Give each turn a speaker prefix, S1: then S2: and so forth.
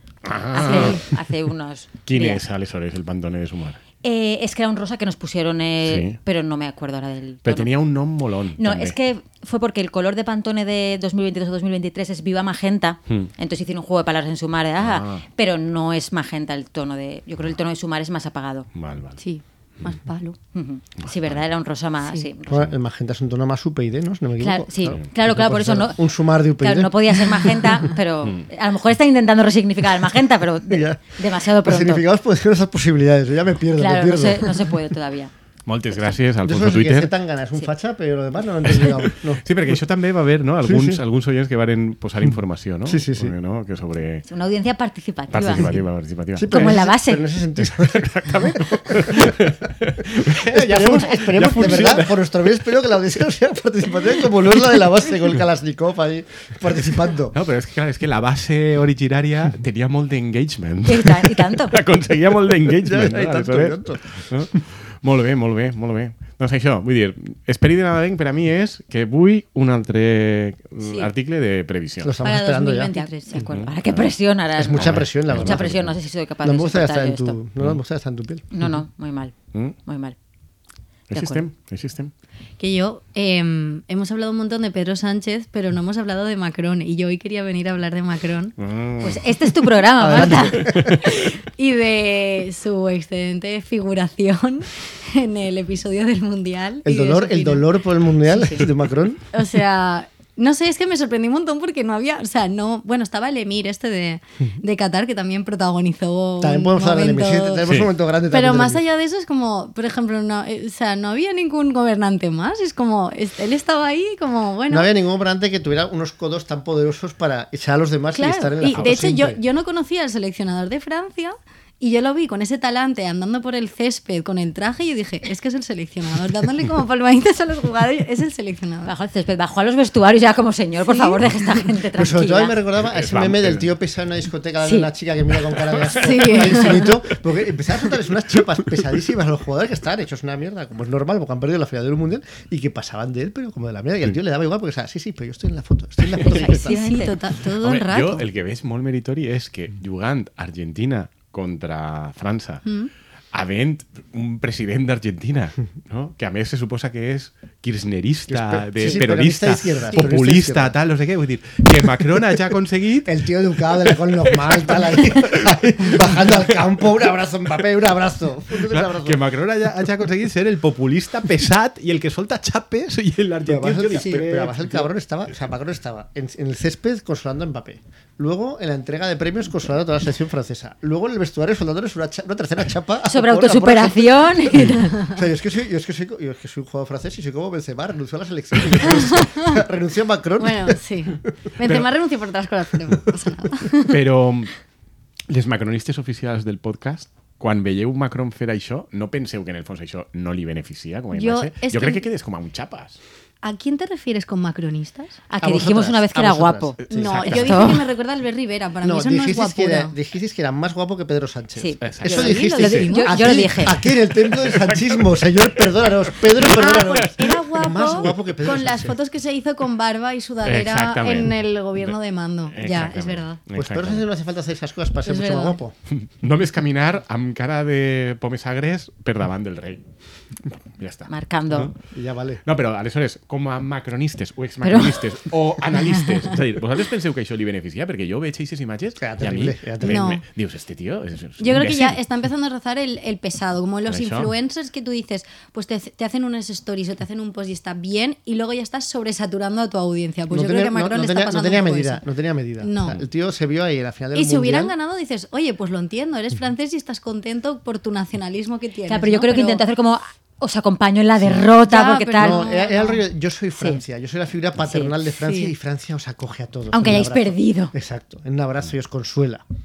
S1: Hace, hace unos.
S2: Ah. ¿Quién
S1: días.
S2: es Alex Sores, el pantone de Sumar?
S1: Eh, es que era un rosa que nos pusieron, eh,
S2: Sí.
S1: pero no me acuerdo ahora del.
S2: Pero
S1: tono.
S2: tenía un nom molón.
S1: No,
S2: també.
S1: es que fue porque el color de Pantone de 2022 o 2023 es viva magenta.
S2: Hmm.
S1: Entonces hicieron un juego de palabras en sumar, ah,
S2: Ah.
S1: pero no es magenta el tono de. Yo creo que el tono de sumar es más apagado.
S2: Vale, vale.
S3: Sí, más palo.
S1: Ujú. Sí, ¿verdad? Era un rosa más.
S3: Sí.
S1: Sí.
S4: Bueno, el magenta es un tono más UPyD, ¿no? Si no me equivoco.
S1: Claro, sí. Claro, claro, por eso no.
S4: Un sumar de UPyD.
S1: Claro, no podía ser magenta, pero a lo mejor está intentando resignificar el magenta, pero de-
S4: Ya.
S1: demasiado
S4: Los
S1: pronto.
S4: significados pueden ser esas posibilidades. Yo ya me pierdo, me
S1: Claro, no
S4: pierdo.
S1: se, no se puede todavía.
S2: Moltes gràcies,
S4: Yo
S2: Alfonso
S4: solo sé que
S2: Twitter.
S4: Z Tangana es un facha, pero lo demás no lo he entendido. aún. No.
S2: Sí, perquè això també va haver, no? Alguns,
S4: sí.
S2: alguns oients que varen posar informació, no?
S4: Sí, sí, sí.
S2: Perquè, No? Que sobre
S1: Es una audiencia participativa.
S2: participativa, participativa.
S4: Sí, pero
S1: Como en la
S4: ese-
S1: base.
S4: Pero en ese sentido.
S2: fun-
S4: esperemos, esperemos,
S2: ya
S4: de verdad,
S2: funciona.
S4: por nuestro bien, espero que la audiencia sea participativa como no es la de la base con el Kalashnikov ahí participando.
S2: No, però és que, clar, és que la base originària tenia molt d'engagement.
S1: Y, ta- y tanto.
S2: Aconseguia molt d'engagement.
S4: Ja, ja, i
S2: no?
S4: tanto,
S2: Aleshores,
S4: i tanto.
S2: No? Molt bé, molt bé, molt bé. Doncs això, vull dir, esperit de Nadalenc per a mi és que vull un altre article de previsió.
S4: Lo estamos
S3: Para
S4: esperando ya.
S3: 2023,
S1: De acuerdo. Ahora, qué presión. Ahora,
S4: Es mucha presión, la
S1: mucha
S4: verdad.
S1: presión, no sé si soy capaz
S4: No
S1: de
S4: me gusta estar
S1: soportar
S4: en
S1: yo
S4: tu,
S1: esto.
S4: no me gusta estar en tu piel.
S1: No, no, muy mal.
S2: Mm.
S1: Muy mal. De
S2: Així
S1: acuerdo.
S2: estem, així estem.
S3: Que yo, eh, hemos hablado un montón de Pedro Sánchez, pero no hemos hablado de Macron. Y yo hoy quería venir a hablar de Macron
S2: Mm.
S1: Pues este es tu programa, Marta.
S3: y de su excelente figuración en el episodio del Mundial. y
S4: El
S3: de su
S4: dolor, el
S3: opinión.
S4: dolor por el mundial
S3: Sí, sí.
S4: de Macron.
S3: O sea, no sé, es que me sorprendí un montón porque no había, o sea, no, bueno, estaba el emir este de, de Qatar que también protagonizó.
S4: También
S3: un
S4: podemos hablar de
S3: momento-
S4: Messi, tenemos
S2: Sí.
S4: un momento grande también
S3: Pero
S4: del
S3: más
S4: Emir.
S3: allá de eso es como, por ejemplo, no, eh, o sea, no había ningún gobernante más. Es como, es- él estaba ahí como, bueno.
S4: No había ningún operante que tuviera unos codos tan poderosos para echar a los demás y estar
S3: claro.
S4: en la
S3: Y
S4: foto
S3: de hecho yo,
S4: siempre.
S3: yo no conocía al seleccionador de Francia y yo lo vi con ese talante andando por el césped con el traje y yo dije, es que es el seleccionador, dándole como palmaditas a los jugadores, es el seleccionador.
S1: Bajo el césped, bajo a los vestuarios ya como señor, por favor, deje esta gente
S4: Pues sobre todo a mí me
S1: tranquila.
S4: recordaba a
S2: Es
S4: ese meme
S2: vamp-
S4: del tío pesado en una discoteca dando
S1: Sí.
S4: a una chica que mira con cara de asco
S3: Sí.
S4: al infinito, porque empezaba a soltarles unas chapas pesadísimas a los jugadores que estaban hechos una mierda, como es normal, porque han perdido la final del mundial y que pasaban de él, pero como de la mierda, y al tío le daba igual, porque o sea, sí, sí, pero yo estoy en la foto, estoy en la foto.
S1: Exacto.
S3: Sí, sí, total- todo
S2: Home,
S3: el rato.
S2: Jo el que veig molt meritori és que
S4: Mm.
S2: jugant Argentina contra França, mm. havent un president d'Argentina, no? que a més se suposa que és kirchnerista,
S4: És pe-
S2: de,
S4: sí, sí, peronista
S2: peronista,
S4: d'izquierda, peronista
S2: populista,
S4: d'izquierda.
S2: tal, no sé què. Vull dir, que Macron hagi aconseguit...
S4: El tío educado de la con normal, tal, ahí, ahí, bajando al campo, un abrazo, Mbappé, un abrazo. Un
S2: Clar,
S4: abrazo.
S2: que Macron hagi, hagi aconseguit ser el populista pesat i el que solta xapes i
S4: Pero
S2: l'argentí
S4: además,
S2: el que ¿eh?
S4: el, sí, pero además el
S2: després...
S4: cabrón estaba, o sea, Macron estaba en, en el césped consolando a Mbappé. Luego en la entrega de premios consolando a toda la selección francesa. Luego en el vestuario soldándoles una, cha- una tercera chapa. a
S1: Sobre
S4: por- a por-
S1: autosuperación. y tal.
S4: O sea, yo es que soy, yo es que soy, yo es que soy un jugador francés y soy como Benzema, renunció a la selección. Renunció- renunció a Macron.
S3: Bueno, sí. Benzema renunció por otras cosas, pero no pasa nada.
S2: Però um, les macronistes oficials del podcast quan veieu Macron fer això, no penseu que en el fons això no li beneficia, com a
S3: Jo-
S2: imatge?
S3: és
S2: jo crec
S3: que-
S2: que quedes com a un xapas.
S3: ¿A quién te refieres con macronistas?
S1: A
S4: A
S1: que dijimos
S4: vosotras,
S1: una vez que
S4: a
S1: era
S4: vosotras.
S1: guapo.
S4: Sí,
S3: No,
S4: exacto.
S3: yo dije que me recuerda a Albert Rivera, para mí eso no es
S4: dijisteis que, era,
S3: guapura.
S4: dijisteis que era más guapo que Pedro Sánchez.
S1: Sí. Exacto.
S4: Eso
S3: Yo-
S4: dijisteis.
S3: yo lo-
S1: yo- yo lo
S4: Aquí-
S1: dije.
S4: Aquí en el templo del sanchismo, señor, perdónanos. Pedro,
S3: Ah,
S4: perdónanos.
S3: pues era guapo,
S4: Más guapo que Pedro
S3: con las
S4: Sánchez.
S3: fotos que se hizo con barba y sudadera en
S2: Exactamente.
S3: el gobierno de mando. Ya, es verdad.
S4: Pues Pedro Sánchez no hace falta hacer esas cosas para ser
S3: Es
S4: mucho más
S3: verdad.
S4: guapo.
S2: Només caminar amb cara de pomes agres per davant del rei. Ja està.
S1: Marcando.
S4: Y ya vale.
S2: No, però aleshores, com a macronistes o exmacronistes o analistes, és a dir, vosaltres penseu que això li beneficia? Perquè jo veig aquestes imatges
S4: Era
S2: i a mi...
S4: terrible, era
S2: me-
S3: terrible.
S2: me-
S3: No.
S2: dius, este tío... És, és un
S3: Yo creo que ya
S2: imbécil".
S3: está empezando a rozar el, el pesado, como los
S2: Por eso.
S3: influencers que tú dices, pues te, te hacen unas stories o te hacen un post y está bien, y luego ya estás sobresaturando a tu audiencia. Pues yo creo que a Macron
S4: no
S3: le está
S4: tenía- no
S3: pasando
S4: tenía
S3: un poco
S4: medida,
S3: eso.
S4: no tenía medida.
S3: No.
S4: O sea, el tío se vio ahí en la final del
S3: Y si hubieran
S4: Mundial.
S3: ganado, dices, oye, pues lo entiendo, eres francés y estás contento por tu nacionalismo que tienes.
S1: Claro, pero yo
S3: ¿no?
S1: creo que intenté hacer como os acompaño en la derrota,
S3: Ya,
S1: porque
S3: pero
S1: tal.
S4: No, eh, era, era el rollo, yo soy Francia, yo soy la figura paternal
S3: Ah. Sí,
S4: de Francia
S3: sí.
S4: y Francia os acoge a todos.
S1: Aunque
S4: en un
S1: hayáis
S4: abrazo.
S1: perdido.
S4: Exacto, en un abrazo y os consuela.